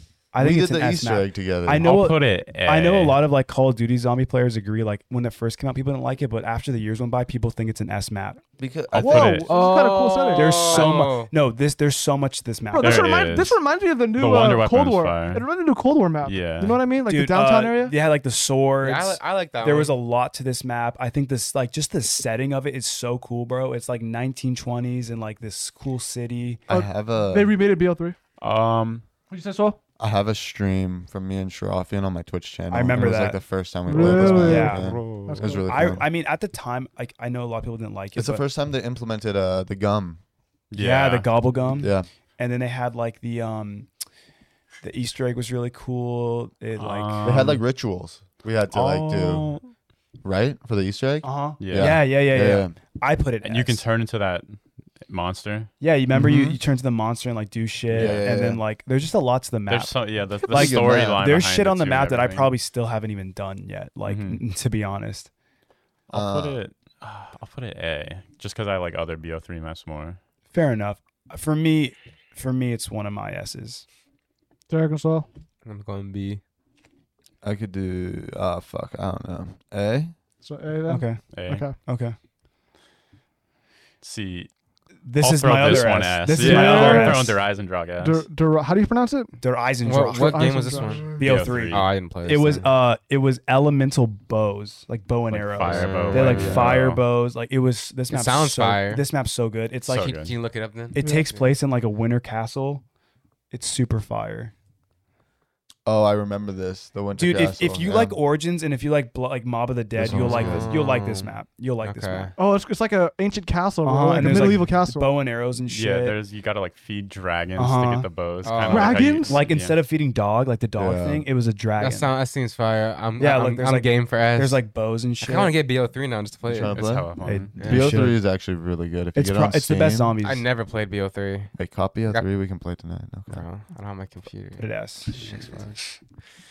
I think we it's did an the S Easter map. egg together. I know I'll it- put it. I know a lot of like Call of Duty zombie players agree. Like when it first came out, people didn't like it, but after the years went by, people think it's an S map. because I Whoa, put this it- is kind of cool setting. There's so Oh. much. No, this there's so much to this map. Bro, Oh, this, There it remind, this is. reminds me of the new The Wonder uh, Cold Weapon's War. fire. It reminds me of the Cold War map. Yeah. You know what I mean? Like the Dude, downtown uh, area. Yeah, like the swords. Yeah, I, li- I like that there one. was a lot to this map. I think this like just the setting of it is so cool, bro. It's like 1920s and like this cool city. I have a They remade it BL3. What Um, you say, Saul? I have a stream from me and Sharafian on my Twitch channel. I remember it was that. like the first time we played this Really? map. Yeah. It was really I fun. I mean at the time like I know a lot of people didn't like it. it's the but- first time they implemented uh, the gum. yeah, yeah, the gobble gum. Yeah. And then they had like the um the Easter egg was really cool. It like Um, They had like rituals we had to like do, right? For the Easter egg? Uh huh. Yeah. Yeah. Yeah, oh. yeah, yeah, Yeah. I put it. and you as. can turn into that monster. Yeah, you remember you, Mhm. you turn to the monster and like do shit, Yeah, yeah, and then yeah. like there's just a lot to the map. There's so yeah, the, the Like a map. storyline. There's behind it shit on the too, map that I everything. probably still haven't even done yet. Like Mhm. to be honest, I'll put Uh, it. Uh, I'll put it A, just because I like other BO3 maps more. fair enough. For me, for me, it's one of my S's. Derek and Saul. I'm going B. I could do. Uh, fuck. I don't know. A. So, A then? Okay, A, Okay. okay. C. This I'll is throw my this other one S. S. This yeah, is my I'll other I'm throwing S. their eyes and drug ass. Dur- dur- how do you pronounce it? Der What, Eisendrach. what Eyes game was and this Drugs. one? BO3. Oh, I didn't play. This It was one. uh, it was elemental bows, like bow and Like arrows. fire bow, They're like yeah. fire bows. Like it was this It map. sounds so, fire. This map's so good. It's like So Can, good. can you look it up then? it takes place in like a winter castle. It's super fire. Oh, I remember this. The winter. Dude, if, Castle, oh, if you yeah. like Origins and if you like Blo- like Mob of the Dead, This you'll one's like good. this. You'll like this Mm. map. You'll like this Okay. map. Oh, it's, it's like a ancient castle, bro, Uh-huh, like and a there's, like, medieval castle. Bow and arrows and Yeah, shit. there's you gotta like feed dragons to Uh-huh. get the bows. Oh. kinda like how you- Dragons? like yeah. instead of feeding dog, like the dog Yeah. thing, it was a dragon. That sound that seems fire. I'm Yeah, yeah, look, I'm, there's I'm like- game for S. there's like bows and shit. I want to get BO3 now just to play Tryna it. That's play? how I Hey, found it. yeah. BO3 Sure. is actually really good. If you It's get it pro- on it's the best Steam- zombies. I never played BO3. Wait, copy of Yeah. three. We can play tonight. Okay. Bro, I don't have my computer. Put it S.